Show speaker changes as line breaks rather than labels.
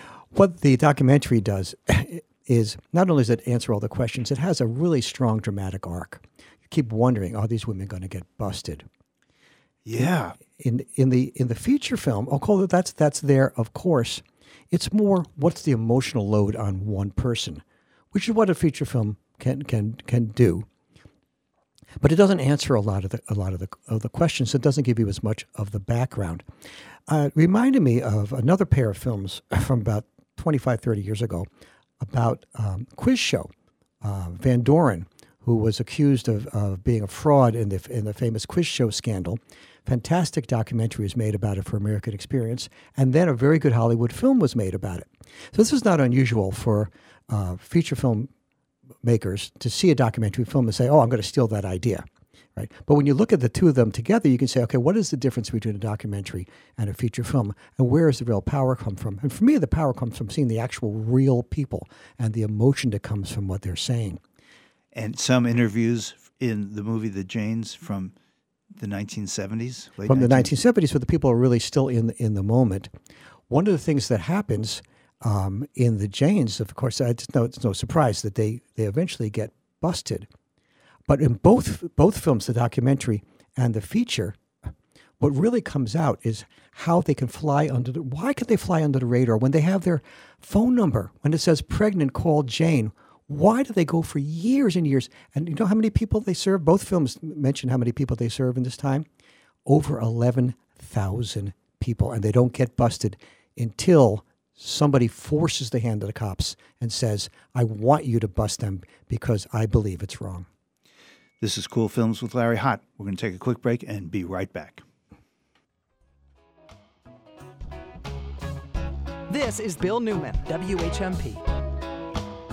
what the documentary does is not only does it answer all the questions it has a really strong dramatic arc you keep wondering are these women going to get busted
yeah
in in the in the feature film although that's that's there of course it's more what's the emotional load on one person which is what a feature film can can can do. But it doesn't answer a lot of the a lot of the of the questions. It doesn't give you as much of the background. Uh, it reminded me of another pair of films from about 25, 30 years ago about um, quiz show. Uh, Van Doren, who was accused of, of being a fraud in the in the famous quiz show scandal. Fantastic documentary was made about it for American Experience, and then a very good Hollywood film was made about it. So this is not unusual for uh, feature film makers to see a documentary film and say, "Oh, I'm going to steal that idea." Right? But when you look at the two of them together, you can say, "Okay, what is the difference between a documentary and a feature film, and where does the real power come from?" And for me, the power comes from seeing the actual real people and the emotion that comes from what they're saying.
And some interviews in the movie The Janes from the 1970s,
from 19- the 1970s, where the people are really still in in the moment. one of the things that happens um, in the Janes, of course, it's no, it's no surprise that they, they eventually get busted. But in both both films, the documentary and the feature, what really comes out is how they can fly under the why can they fly under the radar when they have their phone number when it says pregnant call Jane? Why do they go for years and years? And you know how many people they serve? Both films mention how many people they serve in this time? Over 11,000 people and they don't get busted until somebody forces the hand of the cops and says I want you to bust them because I believe it's wrong
this is Cool Films with Larry Hott. We're going to take a quick break and be right back.
This is Bill Newman, WHMP.